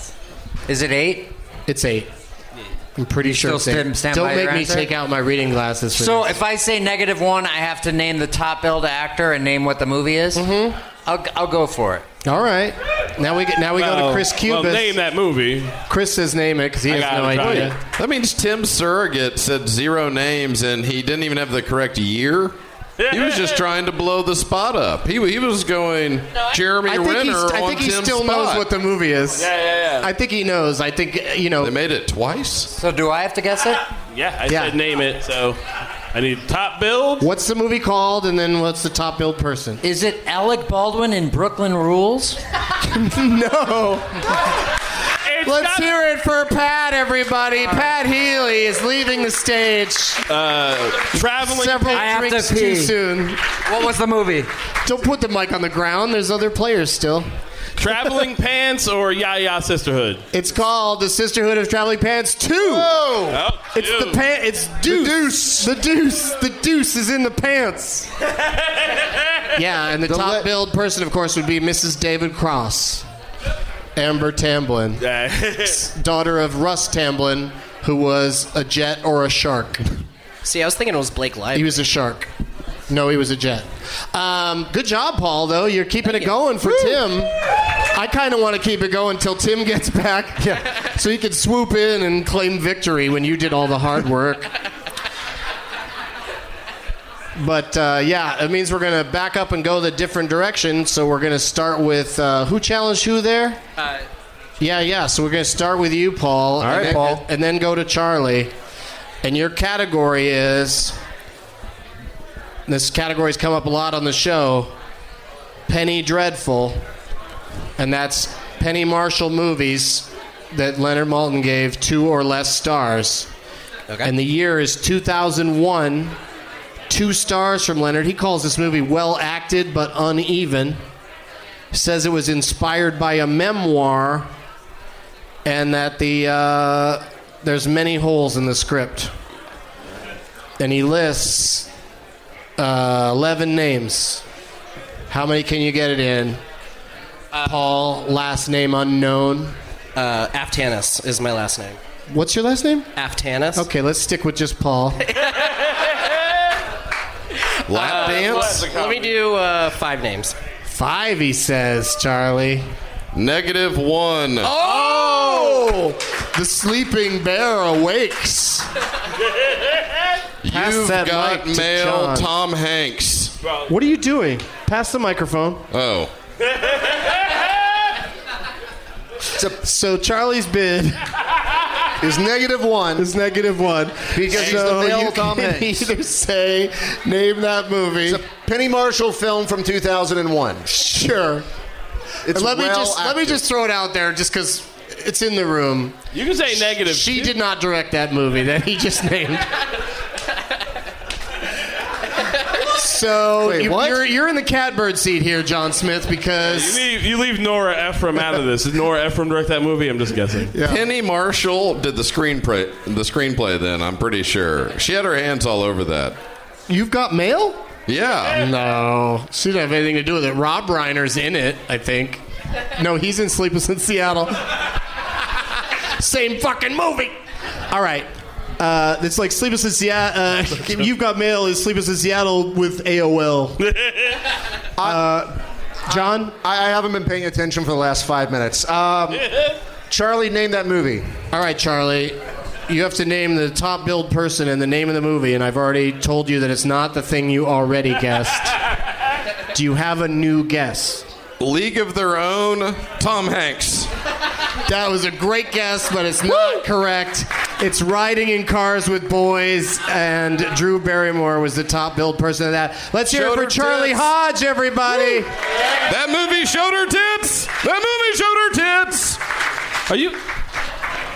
Is it eight? It's eight. I'm pretty You sure. still it's eight. stand- stand Don't by make your me answer? take out my reading glasses. For So this. if I say negative one, I have to name the top billed actor and name what the movie is. Mm-hmm. I'll, I'll go for it. all right, now we get now we go Well, to Chris well, Cubis. name that movie. Chris says name it because he I has got no it, got idea. it. That means Tim Surrogate said zero names and he didn't even have the correct year. He was just trying to blow the spot up. He, he was going Jeremy I think, Renner he's- I on think he Tim's still knows spot. what the movie is. Yeah, yeah, yeah. I think he knows. I think uh, you know. They made it twice. So do I have to guess it? Yeah, I Yeah. said name it. So I need top build. What's the movie called? And then what's the top billed person? Is it Alec Baldwin in Brooklyn Rules? no. It's Let's not- hear it for Pat, everybody. Pat Healy is leaving the stage. Uh, Traveling. Several I have to drinks pee. too soon. What was the movie? Don't put the mic on the ground. There's other players still. Traveling Pants or Ya Ya Sisterhood? It's called The Sisterhood of Traveling Pants 2. Oh, It's the dude. pant. It's deuce. The deuce. The deuce. The deuce is in the pants. yeah, and the, top le- billed person, of course, would be Mrs. David Cross, Amber Tamblyn, daughter of Russ Tamblyn, who was a jet or a shark. See, I was thinking it was Blake He Lively. was a shark. No, he was a jet. Um, good job, Paul. Though you're keeping it going for Tim. I kind of want to keep it going until Tim gets back, yeah. so he can swoop in and claim victory when you did all the hard work. But uh, yeah, it means we're gonna back up and go the different direction. So we're gonna start with uh, who challenged who there. Uh, Yeah, yeah. So we're going to start with you, Paul. All right, and then, Paul. And then go to Charlie. And your category is this category's come up a lot on the show Penny Dreadful. And that's Penny Marshall movies that Leonard Maltin gave two or less stars. Okay. And the year is 2001. Two stars from Leonard. He calls this movie well acted but uneven. Says it was inspired by a memoir and that the uh, there's many holes in the script. And he lists uh, 11 names. How many can you get it in? Paul, last name unknown. uh, Aftanis is my last name. What's your last name? Aftanis. Okay, let's stick with just Paul. Lap dance? Uh, Let me do uh, five names. Five, he says, Charlie. Negative one. Oh! The sleeping bear awakes. Pass You've that got mic to male John. Tom Hanks. What are you doing? Pass the microphone. Oh. So, so Charlie's bid Is negative one. is negative one Because he's so the male uh, you Tom can Hanks. either say name that movie. It's a Penny Marshall film from 2001. Sure. It's And let me well just let me acted. just throw it out there, just because it's in the room. You can say negative. She two. did not direct that movie that he just named. so Wait, you, what? are you're in the catbird seat here, John Smith, You because leave, you leave Nora Ephraim out of this. Did Nora Ephraim direct that movie? I'm just guessing. Penny Marshall did the screenplay. The screenplay, then I'm pretty sure she had her hands all over that. you've got mail. Yeah, No, she didn't have anything to do with it. Rob Reiner's in it, I think. No, he's in Sleepless in Seattle. Same fucking movie. All right. Uh, it's like Sleepless in Seattle. Uh, you've got mail is Sleepless in Seattle with AOL. Uh, John, I, I haven't been paying attention for the last five minutes. Um, Charlie, name that movie. All right, Charlie. You have to name the top billed person and the name of the movie, and I've already told you that it's not the thing you already guessed. Do you have a new guess? League of Their Own. Tom Hanks. That was a great guess, but it's not correct. It's Riding in Cars with Boys, and Drew Barrymore was the top billed person of that. Let's hear Shoulder it for Charlie tits. Hodge, everybody. That movie showed her tits. That movie showed her tits. Are you?